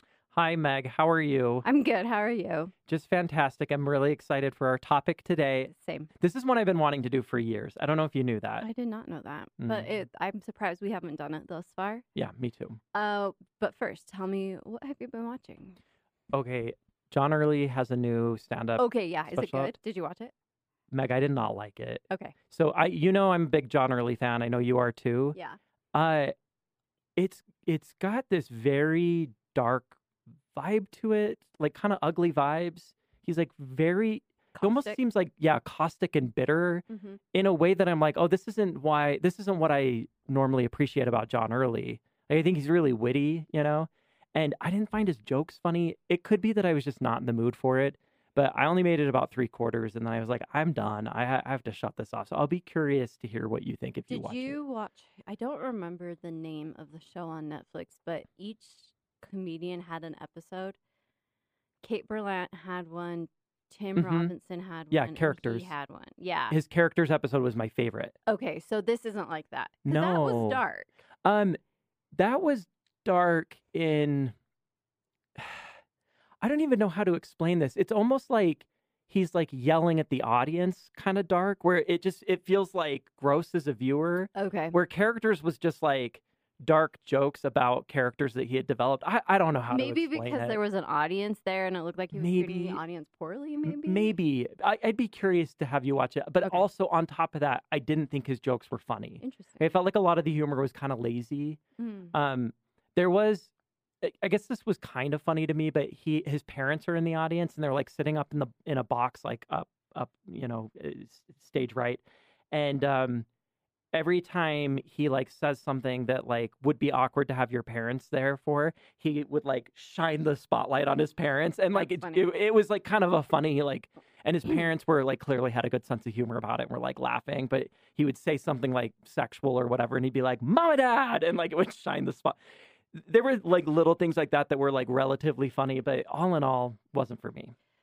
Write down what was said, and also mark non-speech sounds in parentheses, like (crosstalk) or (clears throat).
Hi, Meg. How are you? I'm good. How are you? Just fantastic. I'm really excited for our topic today. Same. This is one I've been wanting to do for years. I don't know if you knew that. I did not know that, but Mm. it, I'm surprised we haven't done it thus far. Yeah, me too. Uh, but first, tell me what have you been watching? Okay, John Early has a new stand-up. Okay, yeah, is it Uh, special good? ops. Did you watch it? Meg, I did not like it. Okay, So I, you know, I'm a big John Early fan. I know you are too. yeah, Uh, it's it's got this very dark vibe to it, like kind of ugly vibes. He's like very. It almost seems like yeah, caustic and bitter. hmm in a way that I'm like, oh, this isn't why this isn't what I normally appreciate about John Early. Like, I think he's really witty, you know. And I didn't find his jokes funny. It could be that I was just not in the mood for it, but I only made it about three quarters, and then I was like, I'm done. I, ha- I have to shut this off. So I'll be curious to hear what you think if you Did watch you watch? I don't remember the name of the show on Netflix, but each comedian had an episode. Kate Berlant had one. Tim Mhm. Robinson had Yeah, one. and characters. He had one. Yeah. it. His characters episode was my favorite. okay, so this isn't like that. 'Cause That No. was dark. Um, that was dark in. (sighs) I don't even know how to explain this. It's almost like he's like yelling at the audience, kind of dark, where it just it feels like gross as a viewer. Okay. Where characters was just like dark jokes about characters that he had developed. I, I don't know how Maybe to explain because it. there was an audience there and it looked like he was treating the Maybe- audience poorly, M- maybe? maybe I, I'd be curious to have you watch it. But Okay. also on top of that, I didn't think his jokes were funny. Interesting. I felt like a lot of the humor was kind of lazy. Mm. um there was I- i guess this was kind of funny to me but he his parents are in the audience and they're like sitting up in the in a box like uh, up up you know uh, s- stage right and um every time he like says something that like would be awkward to have your parents there for he would like shine the spotlight on his parents and like That's it, funny. it, it was like kind of a funny like (clears throat) and his parents were like clearly had a good sense of humor about it and were like laughing but he would say something like sexual or whatever, and he'd be like, "Mom and Dad," and like it would shine the spot. There were like little things like that that were like relatively funny, but all in all, wasn't for me.